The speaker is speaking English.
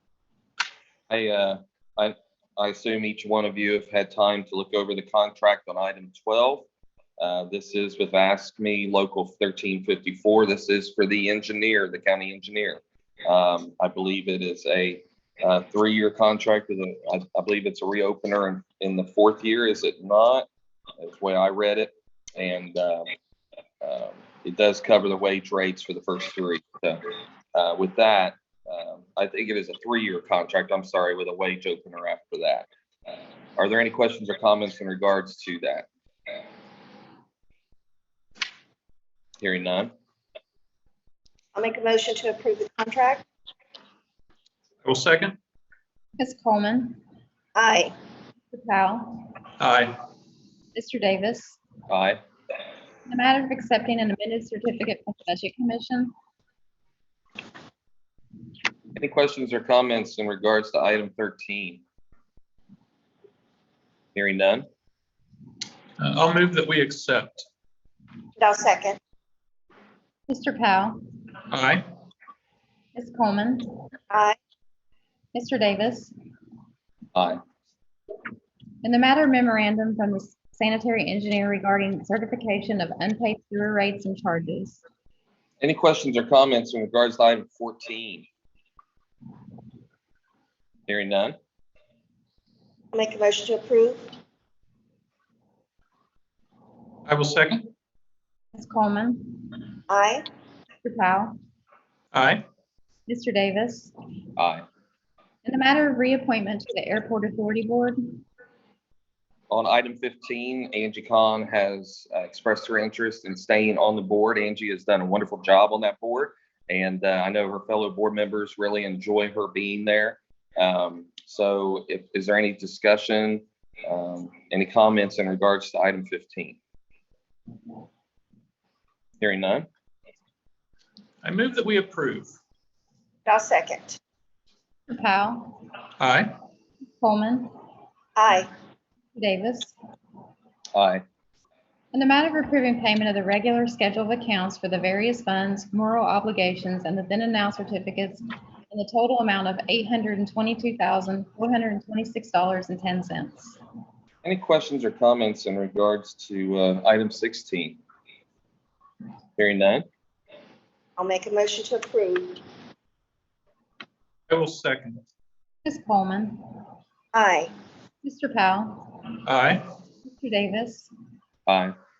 I, uh, I, I assume each one of you have had time to look over the contract on item twelve. Uh, this is with Ask Me Local thirteen fifty-four. This is for the engineer, the county engineer. Um, I believe it is a, uh, three-year contract with a, I, I believe it's a reopener in, in the fourth year, is it not? That's the way I read it. And, um, um, it does cover the wage rates for the first three. So, uh, with that, um, I think it is a three-year contract, I'm sorry, with a wage opener after that. Uh, Are there any questions or comments in regards to that? Hearing none. I'll make a motion to approve the contract. I will second. Ms. Coleman, Aye. Mr. Powell, Aye. Mr. Davis, Aye. in the matter of accepting an amended certificate from the Budget Commission, Any questions or comments in regards to item 13? Hearing none. Uh, I'll move that we accept. And I'll second. Mr. Powell, Aye. Ms. Coleman, Aye. Mr. Davis, Aye. in the matter of memorandum from the sanitary engineer regarding certification of unpaid sewer rates and charges. Any questions or comments in regards to item 14? Hearing none. I'll make a motion to approve. I will second. Ms. Coleman, Aye. Mr. Powell, Aye. Mr. Davis, Aye. In the matter of reappointment to the Airport Authority Board, On item fifteen, Angie Khan has uh, expressed her interest in staying on the board. Angie has done a wonderful job on that board. And uh, I know her fellow board members really enjoy her being there. Um, So if, is there any discussion, um, any comments in regards to item fifteen? Hearing none. I move that we approve. And I'll second. Mr. Powell, Aye. Coleman, Aye. Davis. Aye. In the matter of approving payment of the regular schedule of accounts for the various funds, moral obligations, and the then and now certificates in the total amount of eight hundred and twenty-two thousand, four hundred and twenty-six dollars and ten cents. Any questions or comments in regards to uh, item sixteen? Hearing none. I'll make a motion to approve. I will second. Ms. Coleman, Aye. Mr. Powell, Aye. Mr. Davis. Aye.